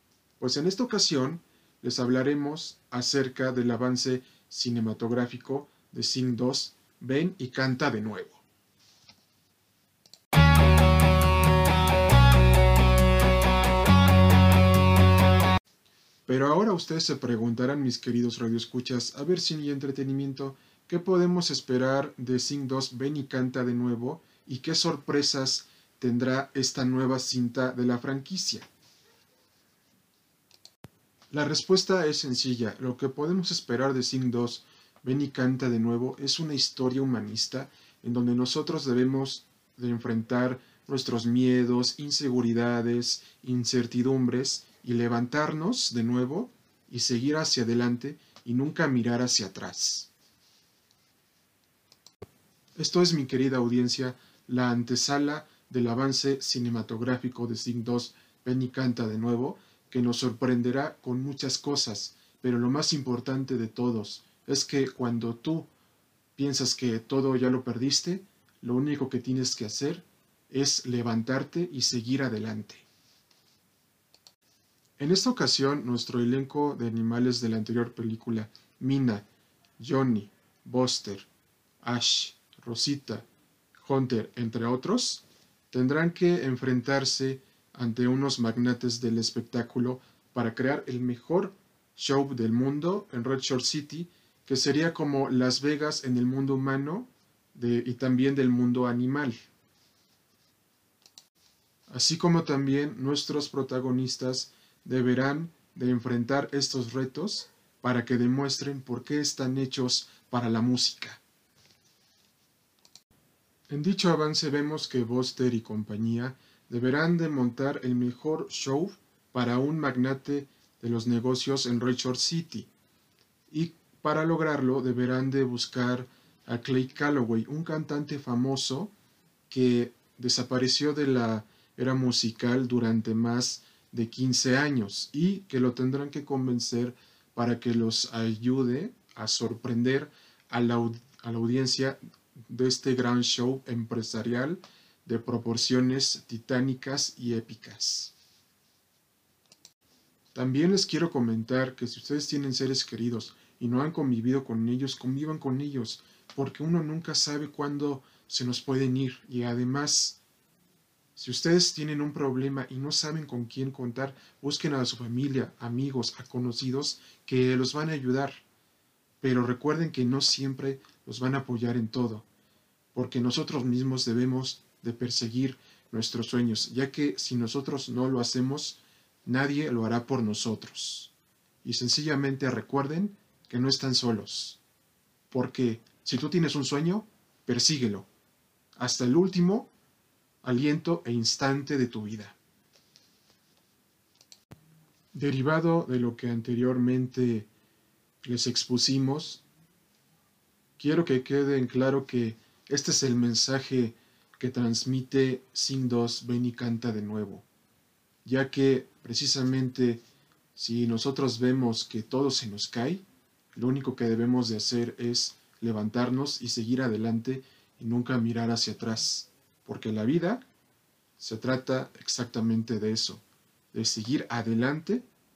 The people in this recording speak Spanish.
Pues en esta ocasión les hablaremos acerca del avance cinematográfico de Sing 2, Ven y canta de nuevo. Pero ahora ustedes se preguntarán, mis queridos radioescuchas, a ver si y entretenimiento, ¿qué podemos esperar de Sing 2 Ven y canta de nuevo? ¿Y qué sorpresas tendrá esta nueva cinta de la franquicia? La respuesta es sencilla. Lo que podemos esperar de Sing 2 Ven y canta de nuevo es una historia humanista en donde nosotros debemos de enfrentar nuestros miedos, inseguridades, incertidumbres y levantarnos de nuevo y seguir hacia adelante y nunca mirar hacia atrás. Esto es, mi querida audiencia, la antesala del avance cinematográfico de Sing 2 Ven y canta de nuevo, que nos sorprenderá con muchas cosas, pero lo más importante de todos es que cuando tú piensas que todo ya lo perdiste, lo único que tienes que hacer es levantarte y seguir adelante. En esta ocasión, nuestro elenco de animales de la anterior película, Mina, Johnny, Buster, Ash, Rosita, Hunter, entre otros, tendrán que enfrentarse ante unos magnates del espectáculo para crear el mejor show del mundo en Red Shore City, que sería como Las Vegas en el mundo humano y también del mundo animal. Así como también nuestros protagonistas deberán de enfrentar estos retos para que demuestren por qué están hechos para la música. En dicho avance vemos que Buster y compañía deberán de montar el mejor show para un magnate de los negocios en Richard City y para lograrlo deberán de buscar a Clay Calloway, un cantante famoso que desapareció de la era musical durante más de 15 años y que lo tendrán que convencer para que los ayude a sorprender a la, a la audiencia de este gran show empresarial de proporciones titánicas y épicas. También les quiero comentar que si ustedes tienen seres queridos y no han convivido con ellos, convivan con ellos, porque uno nunca sabe cuándo se nos pueden ir y además si ustedes tienen un problema y no saben con quién contar, busquen a su familia, amigos, a conocidos que los van a ayudar. Pero recuerden que no siempre los van a apoyar en todo, porque nosotros mismos debemos de perseguir nuestros sueños, ya que si nosotros no lo hacemos, nadie lo hará por nosotros. Y sencillamente recuerden que no están solos, porque si tú tienes un sueño, persíguelo. Hasta el último aliento e instante de tu vida. Derivado de lo que anteriormente les expusimos, quiero que quede en claro que este es el mensaje que transmite Sin 2 Ven y canta de nuevo, ya que precisamente si nosotros vemos que todo se nos cae, lo único que debemos de hacer es levantarnos y seguir adelante y nunca mirar hacia atrás porque la vida se trata exactamente de eso, de seguir adelante